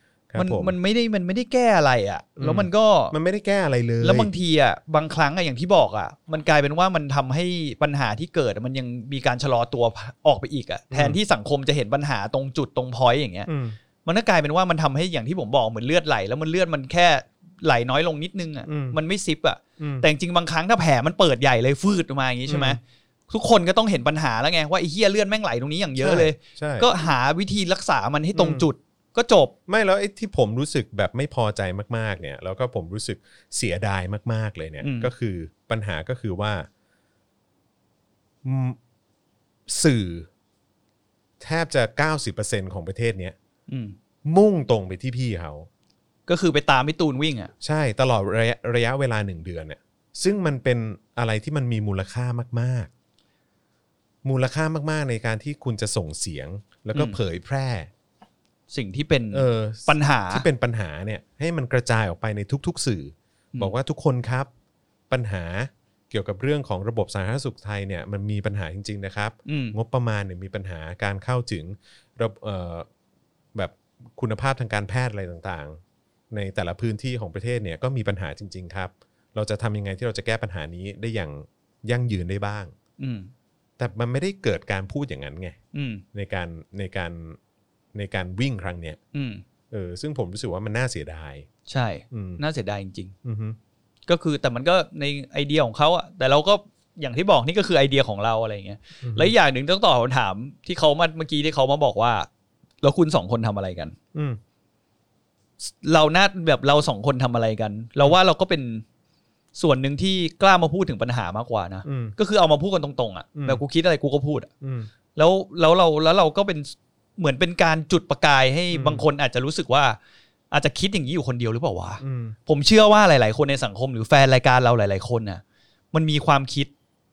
ครับ มัน ผม มันไม่ได้มันไม่ได้แก้อะไรอ่ะ อืม แล้วมันก็ มันไม่ได้แก้อะไรเลย แล้วบางทีอ่ะบางครั้งอ่ะอย่างที่บอกอ่ะ มันกลายเป็นว่ามันทำให้ปัญหาที่เกิดอะมันยังมีการชะลอตัวออกไปอีกอ่ะแทนที่สังคมจะเห็นปัญหาตรงจุดตรงพอยอย่างเงี้ย อืม มันก็กลายเป็นว่ามันทำให้อย่างที่ผมบอกเหมือนเลือดไหล แล้วมันเลือดมันแค่ไหลน้อยลงนิดนึงอ่ะมันไม่ซิปอ่ะ อืม แต่จริงๆบางครั้งถ้าแผลมันเปิดใหญ่เลยฟืดออกมาอย่างงี้ใช่ไหม อืม ทุกคนก็ต้องเห็นปัญหาแล้วไงว่าไอ้เหี้ยเลือดแม่งไหลตรงนี้อย่างเยอะเลย ใช่ ก็หาวิธีรักษามันให้ตรงจุดก็จบ ไม่แล้วไอ้ที่ผมรู้สึกแบบไม่พอใจมากๆ เนี่ย แล้วก็ผมรู้สึกเสียดายมาก ๆ เลยเนี่ย อืม ก็คือปัญหาก็คือว่าอืมสื่อ แทบจะ 90%ของประเทศเนี้ย อืม มุ่งตรงไปที่พี่เขา ก็คือไปตามพี่ตูนวิ่งอ่ะ ใช่ตลอดระยะระยะเวลาหนึ่งเดือนเนี่ยซึ่งมันเป็นอะไรที่มันมีมูลค่ามาก ๆ มูลค่ามากๆในการที่คุณจะส่งเสียง แล้วก็ อืม เผยแพร่ สิ่งที่เป็น เออ ปัญหา ที่เป็นปัญหาเนี่ยให้มันกระจายออกไปในทุก ๆ สื่ออ ม บอกว่าทุกคนครับ ปัญหาเกี่ยวกับเรื่องของระบบสาธารณสุขไทยเนี่ยมันมีปัญหาจริง ๆ นะครับ อืม งบประมาณเนี่ยมีปัญหาการเข้าถึงระบเอ่อแบบคุณภาพทางการแพทย์อะไรต่างๆ ในแต่ละพื้นที่ของประเทศเนี่ยก็มีปัญหาจริง ๆ ครับ เราจะทำยังไงที่เราจะแก้ปัญหานี้ได้อย่างยั่งยืนได้บ้าง อืม แต่มันไม่ได้เกิดการพูดอย่างนั้นไง อืม ในการในการในการวิ่งครั้งเนี้ย อืม เออซึ่งผมรู้สึกว่ามันน่าเสียดาย ใช่ อืม น่าเสียดายจริง อือฮึ ๆ ก็คือแต่มันก็ในไอเดียของเขาอะแต่เราก็อย่างที่บอกนี่ก็คือไอเดียของเราอะไรอย่างเงี้ยและอีกอย่างหนึ่งต้องตอบคำถามที่เขามาเมื่อกี้ที่เขามาบอกว่า แล้วคุณสองคนทำอะไรกัน อืม เราน่าแบบเราสองคนทำอะไรกัน เราว่าเราก็เป็นส่วนหนึ่งที่กล้ามาพูดถึงปัญหามากกว่านะ อืม ก็คือเอามาพูดกันตรงๆอะ อืม แบบกูคิดอะไรกูก็พูดอะ อืม แล้วแล้วเราแล้วเราก็เป็นเหมือนเป็นการจุดประกายให้ อืม บางคนอาจจะรู้สึกว่า อาจจะคิดอย่างนี้อยู่คนเดียวหรือเปล่าวะ อืม ผมเชื่อว่าหลาย ๆ คนในสังคมหรือแฟนรายการเราหลาย ๆ คนน่ะ มันมีความคิด